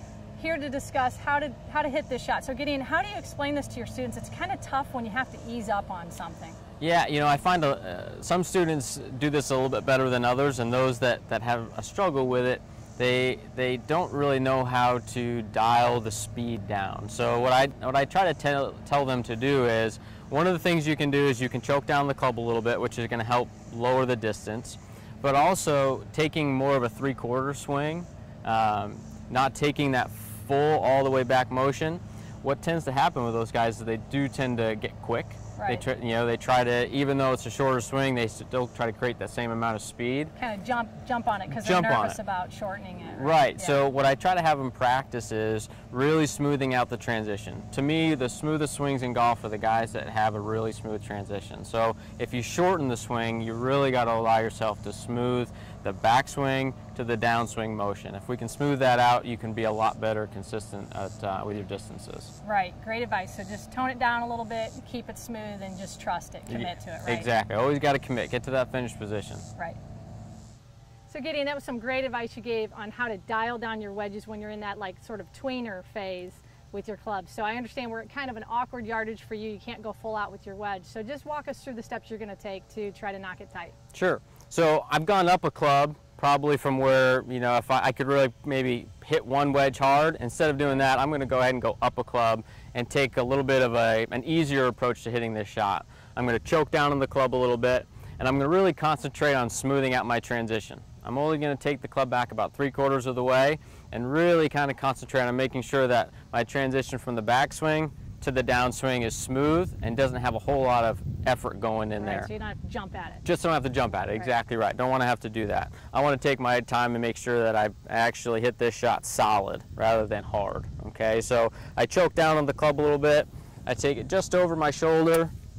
here to discuss how to, how to hit this shot. So Gideon, how do you explain this to your students? It's kind of tough when you have to ease up on something. Yeah, you know, I find uh, some students do this a little bit better than others, and those that, that have a struggle with it, they, they don't really know how to dial the speed down. So what I, what I try to tell, tell them to do is, one of the things you can do is you can choke down the club a little bit, which is going to help lower the distance, but also taking more of a three-quarter swing, um, not taking that full all the way back motion. What tends to happen with those guys is they do tend to get quick Right. They try, you know, they try to, even though it's a shorter swing, they still try to create that same amount of speed. Kind of jump, jump on it because they're nervous about shortening it. Right. Yeah. So what I try to have them practice is really smoothing out the transition. To me, the smoothest swings in golf are the guys that have a really smooth transition. So if you shorten the swing, you really got to allow yourself to smooth the backswing to the downswing motion. If we can smooth that out, you can be a lot better consistent at, uh, with your distances. Right, great advice. So just tone it down a little bit, keep it smooth, and just trust it, commit to it, right? Exactly. Always got to commit. Get to that finished position. Right. So Gideon, that was some great advice you gave on how to dial down your wedges when you're in that like sort of tweener phase with your club. So I understand we're at kind of an awkward yardage for you. You can't go full out with your wedge. So just walk us through the steps you're going to take to try to knock it tight. Sure. So I've gone up a club probably from where, you know, if I, I could really maybe hit one wedge hard. Instead of doing that, I'm going to go ahead and go up a club and take a little bit of a, an easier approach to hitting this shot. I'm going to choke down on the club a little bit and I'm going to really concentrate on smoothing out my transition. I'm only going to take the club back about three quarters of the way and really kind of concentrate on making sure that my transition from the backswing to the downswing is smooth and doesn't have a whole lot of effort going in Right, there. so you don't have to jump at it. Just don't have to jump at it. Exactly right. Don't want to have to do that. I want to take my time and make sure that I actually hit this shot solid rather than hard. Okay, so I choke down on the club a little bit. I take it just over my shoulder